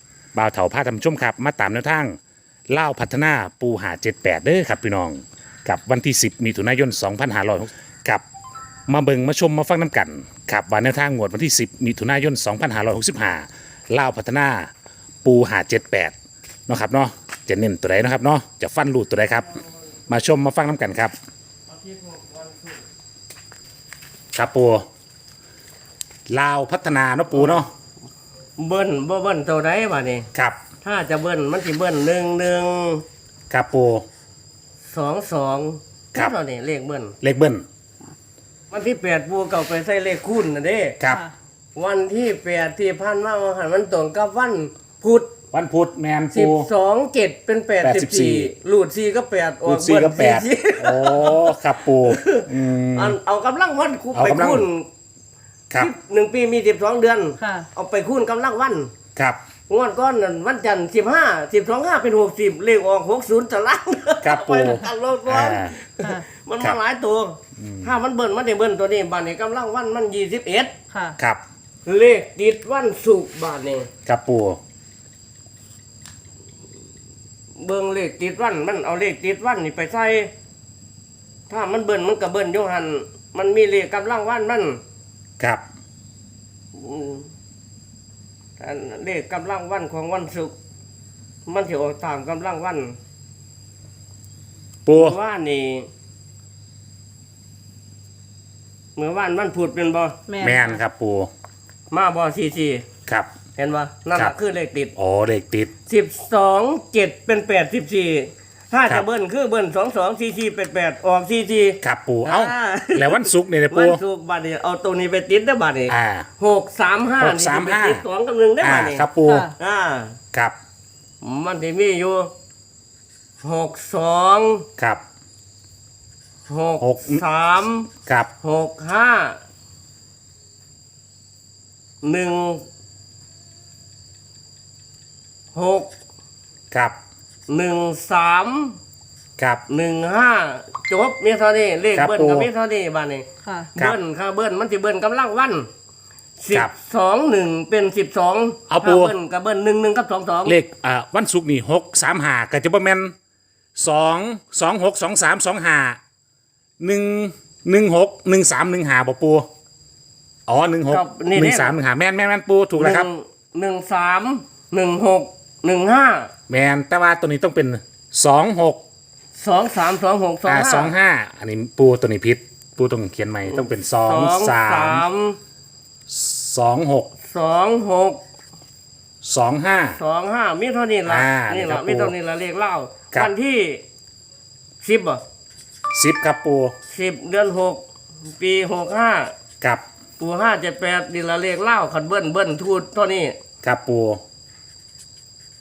บ่าวเถาผ้าท่านผู้ชมครับ มาตามแนวทางเล่าวพัฒนาปูหา78เด้อครับพี่น้องกับวันที่ 10 มิถุนายน 2506กับมาเบิงมาชมมาฟังน้ำกันครับวันแนวทางงวดวันที่ 10 มิถุนายน 2565เล่าวพัฒนาปูหา78เนาะครับเนาะจะเน้นตัวใดเนาะครับเนาะจะฟันรูดตัวใดครับ มาชมมาฟังน้ำกันครับ ครับปูลาวพัฒนาเนาะปูเนาะ เบิ้ลบ่เบิ้ลตัวใดบ่นี่ครับถ้าจะเบิ้ลมันสิเบิ้ลหนึ่งหนึ่งครับปู สองสองครับ เท่านี้เลขเบิ้ลเลขเบิ้ลวันที่แปดปูเก่าไปใส่เลขคูณนะเด้ ครับวันที่แปดที่พันว่าวันหันมันตรงกับวันพุธวันพุธแมนสิปู บสองเจ็ดเป็นแปดสิบสี่84หลุดสี่ก็แปดอปูอกซีเบิ้ลกับแปดสี่ โอ้ครับปูอืม อันเอากำลังวันคูเอาไปกำลัง คูณ ครับ หนึ่งปีมีสิบสองเดือน ค่ะ เอาไปคูณกำลังวัน ครับ งวดก้อนนั่นวันจันทร์สิบห้าสิบสองห้าเป็นหกสิบเลขออกหกศูนย์จะล้านครับปูไปแล้วกันโลดร้ออ่านค่ะ มันครัมาบ หลายตัว ถ้ามันเบิ่นมันได้เบิ่นตัวนี้บาทนี้กำลังวันมันยี่สิบเอ็ดค่ะ ครับเลขติดวันศุกร์บาทนี้ ครับปูเบิ่งเลขติดวันมันเอาเลขติดวันนี่ไปใส่ถ้ามันเบิ่นมันก็เบิ่นอยู่หันมันมีเลขกำลังวันมัน ครับ อืมอันเลขกำลังวันของวันศุกร์มันสิออกตามกำลังวันปูว่านี่เมื่อวานมันพูดเป็นบ่แม่แมนครับปูมาบ่ซีซีครับ เห็นบ่นั่นครัน่ะบ คือเลขติดโอ้เลขติดสิบสองเจ็ดเป็นแปดสิบสี่ ถ้าครัจะบ เบิ้ลคือเบิ้ลสองสองซีซีเป็นแปดออกซีซีครับปูเอ้าอ่า แล้ววันศุกร์เนี่ยนะวัปูนศุกร์บัดนี้เอาตัวนี้ไปติดได้อบัดนี้อ่า หกสามห้าหกสามห้าติดสองกับหนึ่งได้ออ่าบัดนี้ครับปูค่ะ อ่า ครับมันจะมีอยู่หกสองครับหกหกสามครับหกห้าหนึ่งหกครับ หนึ่งสามครับ หนึ่งห้าจบมีเท่านี้เลขครับเบิ้ลปู่ก็มีเท่านี้บ้านนี้ค่ะ ครับเบิ้ลค่ะเบิ้ลมันจะเบิ้ลกำลังวันสิครับบสองหนึ่งเป็นสิบสองเอาปู่เบิ้ลกับเบิ้ลหนึ่งหนึ่งกับสองสองเลขอ่าวันศุกร์นี่หกสามหาก็จะประมาณสองสองหกสองสามสองหาหนึ่งหนึ่งหกหนึ่งสามหนึ่งหาบ่ปูอ๋อหนึ่งหกหนึ่งสามหนึ่งหาแม่นแม่นแม่นปูถูกแล้วครับหนึ่งหนึ่งสามหนึ่งหกหนึ่งห้า แมนแต่ว่าตัวนี้ต้องเป็นสองหกสองสามสองหกสองอ่าห้าสองห้าอันนี้ปูตัวนี้พิษปูต้องเขียนใหม่ต้องเป็นสองสามมสองหกสองหกสองห้า สองห้ามีเท่านี้ละอ่านี่ครัละบมีเท่านี้ละเลขเล่าครับ วันที่สิบอะสิบครับปูสิบเดือนหกปีหกห้ากับปูห้าเจ็ดแปดนี่ละเลขเล่าขันเบิ้ลเบิ้ลทูดตัวนี้ กับปู